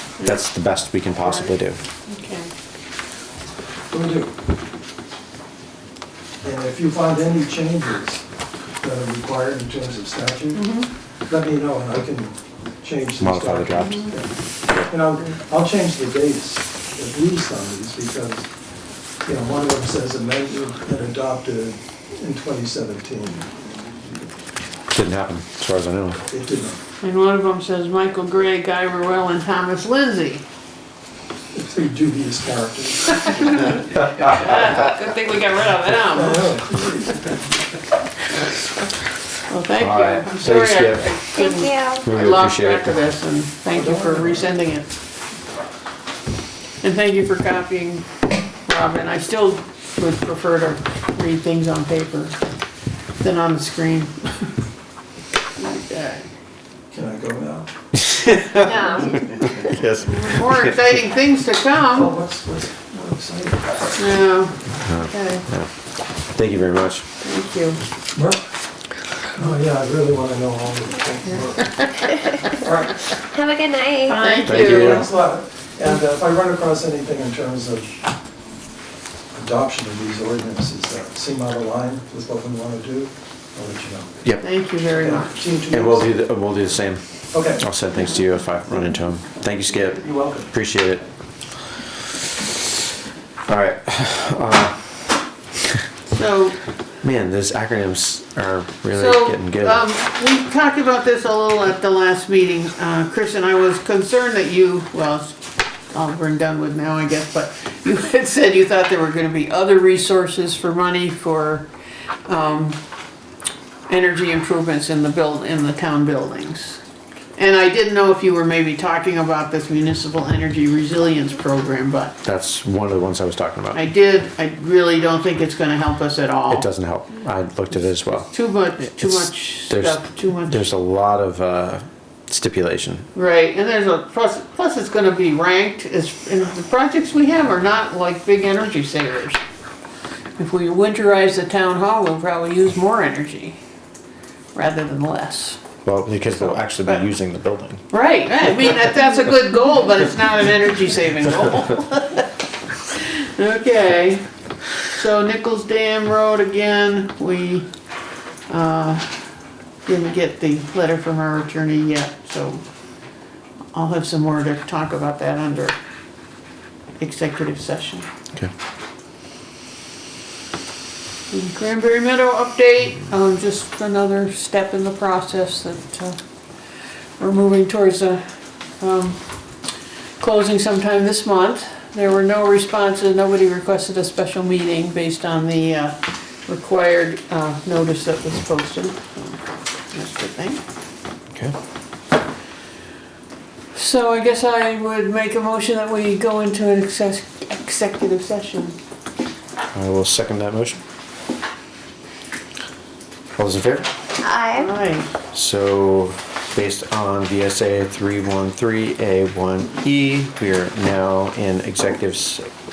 That's the best we can possibly do. Okay. Will do. And if you find any changes that are required in terms of statute, Mm-hmm. let me know and I can change the statute. Modify the draft. Yeah. And I'll, I'll change the dates at least on these because, you know, one of them says amended and adopted in 2017. Didn't happen, as far as I know. It didn't. And one of them says Michael Gray, Guy Rowell, and Thomas Lindsay. It's a dubious character. Good thing we got rid of them. Well, thank you. All right. I'm sorry Thanks, Skip. I- I Thank couldn't- you. We I really lost appreciate track of it. this, and thank you for resending it. And thank you for copying, Robin. I still would prefer to read things on paper than on the screen. Okay. Can I go now? Yeah, Yes. More exciting things to Oh, come. what's, what's, what exciting? Yeah. Okay, Thank you very much. thank you. Mark? Oh, yeah, I really want to know all the things. All right, Have a good night. Thank Thank you. you. thanks a lot. And uh, if I run across anything in terms of adoption of these ordinances that seem out of line with what we want to do, I'll let you know. Yep. Thank you very Yeah, much. Team two And we'll do, minutes. the- we'll do the same. Okay, I'll send things to you if I run into them. Thank you, Skip. you're welcome. Appreciate it. All right. Uh, So, Man, those acronyms are really so, getting good. um, we talked about this a little at the last meeting, uh, Chris and I was concerned that you, well, it's all we're done with now, I guess, but you had said you thought there were gonna be other resources for money for, um, energy improvements in the build, in the town buildings. And I didn't know if you were maybe talking about this municipal energy resilience program, but That's one of the ones I was talking about. I did, I really don't think it's gonna help us at all. It doesn't help. I looked at it as well. Too much, too It's- much there's- stuff, too much, There's a lot of uh, stipulation. right, and there's a, plus, plus it's gonna be ranked, as and the projects we have are not like big energy savers. If we winterize the town hall, we'll probably use more energy rather than less. Well, because they'll actually be using the building. Right, I mean, that, that's a good goal, but it's not an energy saving goal. Okay, so Nichols Dam Road again, we, uh, didn't get the letter from our attorney yet, so I'll have some more to talk about that under executive session. Okay. And Cranberry Meadow update, um, just another step in the process that, uh, we're moving towards a, um, closing sometime this month. There were no responses, nobody requested a special meeting based on the, uh, required, uh, notice that was posted. So, That's a good thing. Okay. So I guess I would make a motion that we go into an exec- executive session. I will second that motion. All those in favor? Hi. Aye. So, based on VSA 313A1E, E, we are now in executive, s-